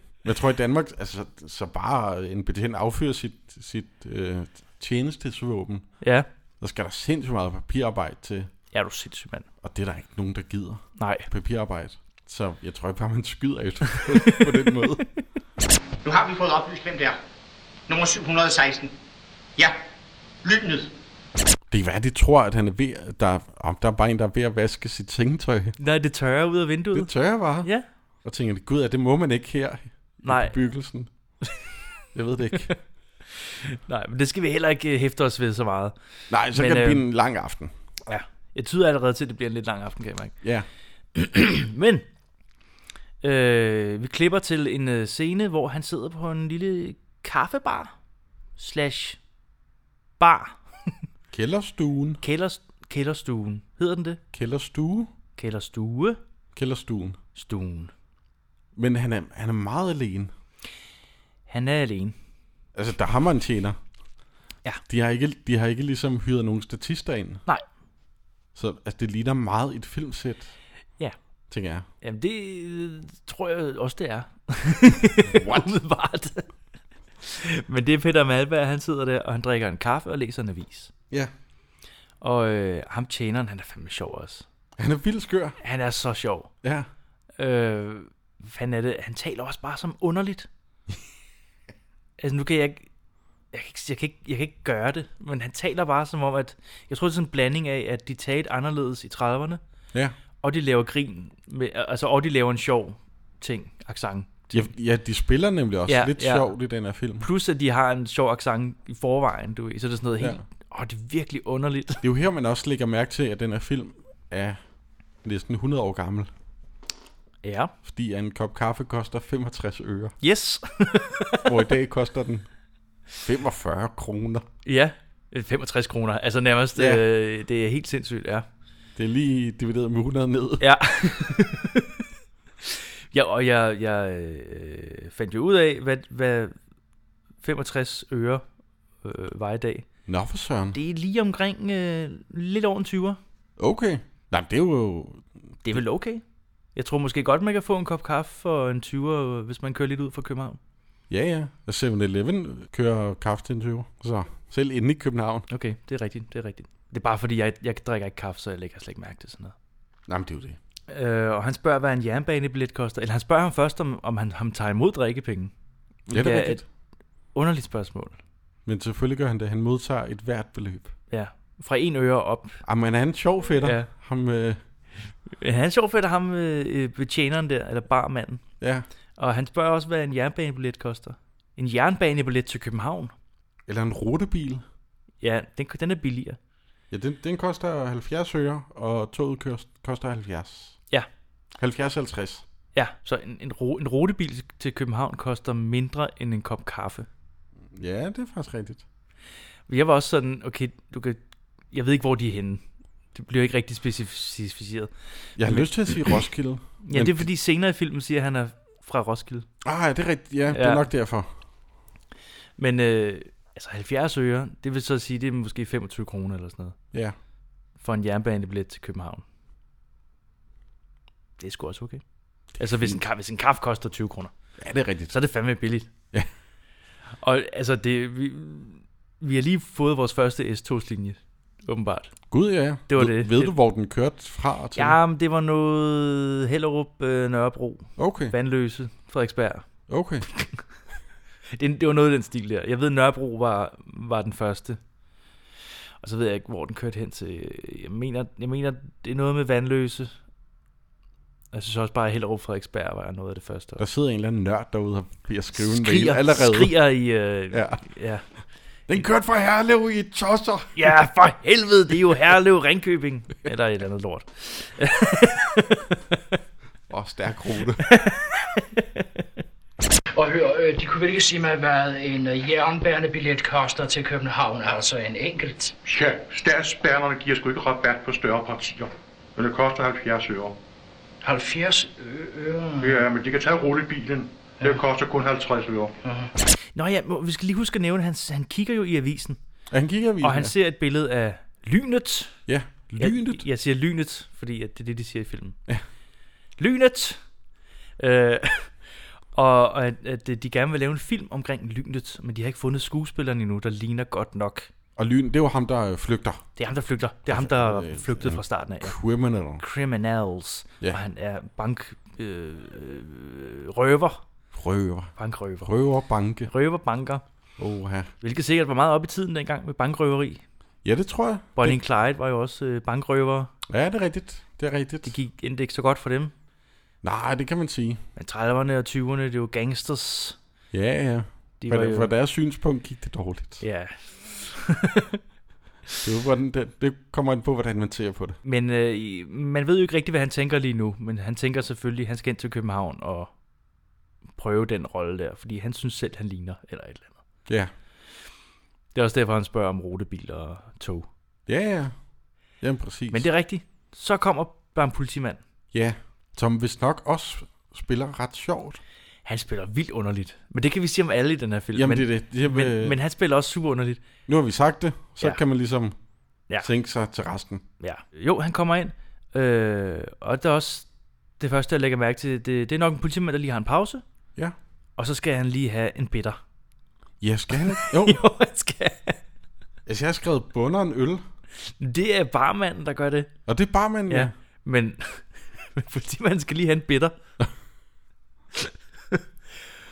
Men jeg tror i Danmark, altså, så bare en betjent affyrer sit, sit øh, tjenestesvåben. ja. Der skal der sindssygt meget papirarbejde til. Ja, du er sindssyg, mand. Og det er der ikke nogen, der gider. Nej. Papirarbejde. Så jeg tror bare, man skyder efter på den måde. Nu har vi fået oplyst, hvem det er. Nummer 716. Ja, lynet. Det kan være, de tror, at han er ved, at der, om der er bare en, der er ved at vaske sit tængetøj. Nej, det tørrer ud af vinduet. Det tør jeg bare. Ja. Og tænker, de, gud, ja, det må man ikke her i Nej, bebyggelsen. Jeg ved det ikke. nej, men det skal vi heller ikke øh, hæfte os ved så meget. Nej, så Men, Men, kan det øh, blive en lang aften. Ja. Jeg tyder allerede til, at det bliver en lidt lang aften, kan jeg mærke. Ja. Men øh, vi klipper til en øh, scene, hvor han sidder på en lille kaffebar slash bar, Kælderstuen. kælders, kælderstuen. Hedder den det? Kælderstue. Kælderstue, Kælderstuen. stuen. Men han er, han er meget alene. Han er alene. Altså, der har man tjener. Ja. De har, ikke, de har ikke ligesom hyret nogen statister ind. Nej, Så altså, det ligner meget et filmsæt, ja. tænker jeg. Jamen det øh, tror jeg også, det er. What? Umiddelbart. Men det er Peter Malberg, han sidder der, og han drikker en kaffe og læser en avis. Ja. Og øh, ham tjeneren, han er fandme sjov også. Han er vildt skør. Han er så sjov. Ja. Øh, fanden er det? Han taler også bare som underligt. altså nu kan jeg ikke... Jeg kan, ikke, jeg, kan ikke, jeg kan ikke gøre det, men han taler bare som om, at... Jeg tror, det er sådan en blanding af, at de talte anderledes i 30'erne, Ja. og de laver grin, med, altså, og de laver en sjov ting, accent. Ja, ja, de spiller nemlig også Ja, ja, lidt ja. ja. sjovt i den her film. Plus, at de har en sjov accent i forvejen, du ved, så er det sådan noget helt... Åh, det er virkelig underligt. Det er jo her, man også lægger mærke til, at den her film er næsten 100 år gammel. Ja. Fordi en kop kaffe koster 65 øre, Yes. hvor i dag koster den 45 kroner. ja. 65 kroner. Altså nærmest, Ja. ja. øh, det er helt sindssygt, ja. Det er lige divideret med 100 ned. Ja. ja, og jeg, jeg øh, fandt jo ud af, hvad, hvad 65 øre øh, var i dag. Nå for søren. Det er lige omkring øh, lidt over en 20'er. Okay. Nej, men det er jo... Det er vel okay? Jeg tror måske godt, man kan få en kop kaffe for en 20'er, hvis man kører lidt ud fra København. Ja, ja. Og 7-Eleven kører kaffe til en 20. Så selv inde i København. Okay, det er rigtigt, det er rigigt. Det er bare fordi, jeg, jeg drikker ikke kaffe, så jeg lægger slet ikke mærke til sådan noget. Nej, men det er jo det. Øh, og han spørger, hvad en jernbanebillet koster. Eller han spørger ham først, om, om han ham tager imod drikkepenge. Ja, det er Ja, rigtigt. Underligt spørgsmål. Men selvfølgelig gør han det. Han modtager et hvert beløb. Ja, fra en øre op. Jamen, han er en sjov fætter. Ja. Ja. Ham, øh, Men Han er sjov fedt, ham øh, øh, betjeneren der, eller barmanden. ja. Og han spørger også, hvad en jernbanebillet koster. En jernbanebillet til København? Eller en rutebil. Ja, den, den er billigere. Ja, den, den koster 70 øre, og toget kører, koster 70. Ja, 70-50. ja. Så en, en, ro, en rutebil til København koster mindre end en kop kaffe. Ja, det er faktisk rigtigt. Jeg var også sådan, okay, du kan, jeg ved ikke, hvor de er henne. Det bliver ikke rigtig specificeret. Jeg har lyst til at sige Roskilde. Ja, det er fordi senere i filmen siger, at han er fra Roskilde. Ah, ja, det er rigtigt. Ja, ja, det Ja. er nok derfor. Men øh, altså 70 øre, det vil så sige, det er måske 25 kroner eller sådan noget. Ja. For en jernbanebillet til København. Det er sgu også okay. Altså hvis en, ka- hvis en kaffe koster 20 kroner, ja, det er rigtigt. så er det fandme billigt. Ja. Og altså det, vi, vi har lige fået vores første S-togslinje, åbenbart. Gud, ja. Det var ved, det. Ved Det- du, hvor den kørte fra og til? Ja, men det var noget Hellerup, øh, Nørrebro, Okay, Vandløse, Frederiksberg. okay. Det, det var noget af den stil der. Jeg ved, Nørrebro var, var den første. Og så ved jeg ikke, hvor den kørte hen til. Jeg mener, jeg mener det er noget med vandløse. Jeg synes også bare, at Hellerup Frederiksberg var noget af det første. Der sidder en eller anden nørd derude og bliver at skrive en mail skriger, allerede. skriger i... Øh, ja. Ja. Ja. Den kørte fra Herlev i tosser. ja, for helvede, det er jo Herlev Ringkøbing. Eller et eller andet lort. Åh, stærk rute. Og hør, øh, de kunne vel ikke sige mig, hvad en øh, jernbanebillet koster til København, altså en enkelt. Tja, statsbanerne giver sgu ikke rabat på større partier. Men det koster 70 øre. 70 Mm. øre. Ja, men de kan tage rullebilen. Det koster kun 50 øre. Nå ja, må- vi skal lige huske at nævne, at han, han kigger jo i avisen. Han kigger vi. Og han ser et billede af lynet. Ja, lynet. Jeg, jeg siger lynet, fordi at det er det, de siger i filmen. Ja. Lynet! Øh, og og at, at de gerne vil lave en film omkring lynet, men de har ikke fundet skuespilleren endnu, der ligner godt nok. Og lyn, det var ham, der øh, flygter. Det er ham, der flygter. Det er ham, der Øh, flygtede øh, fra starten af. Criminal. Criminals. Ja. Og han er bank... Øh, øh, røver. Røver. Bankrøver. Røverbanke. Røverbanker. Oha. Hvilket sikkert var meget op i tiden dengang med bankrøveri. Ja, det tror jeg. Bonnie and Clyde var jo også øh, bankrøvere. Ja, det er rigtigt. Det er rigtigt. Det gik endte ikke så godt for dem. Nej, det kan man sige. Men 30'erne og 20'erne, det var gangsters. Ja, ja. De Fra, var jo- fra deres synspunkt gik det dårligt. Ja, Det, var, hvordan, det, det kommer an på, hvordan man ser på det. men øh, i- man ved jo ikke rigtigt, hvad han tænker lige nu, men han tænker selvfølgelig, at han skal ind til København og prøve den rolle der, fordi han synes selv, han ligner eller et eller andet. Ja. Det er også derfor, han spørger om rutebiler og tog. Ja, ja. Jamen præcis. Men det er rigtigt. Så kommer bare en politimand. Ja, som vist nok også spiller ret sjovt. Han spiller vildt underligt. Men det kan vi sige om alle i den her film. Jamen men, men, det er det. Øh. det Men, men han spiller også super underligt. nu har vi sagt det, så Ja. ja. kan man ligesom Ja. ja. tænke sig til resten. Ja. Jo, han kommer ind. Øh, og det er også det første, jeg lægger mærke til. Det, det er nok en politimand, der lige har en pause. Ja. Og så skal han lige have en bitter. Ja, skal han ikke? Jo, Jo, han skal. altså jeg har skrevet bunder en øl, Det er barmanden, der gør det. og det er bare man... Ja. ja. Men, men politimanden skal lige have en bitter.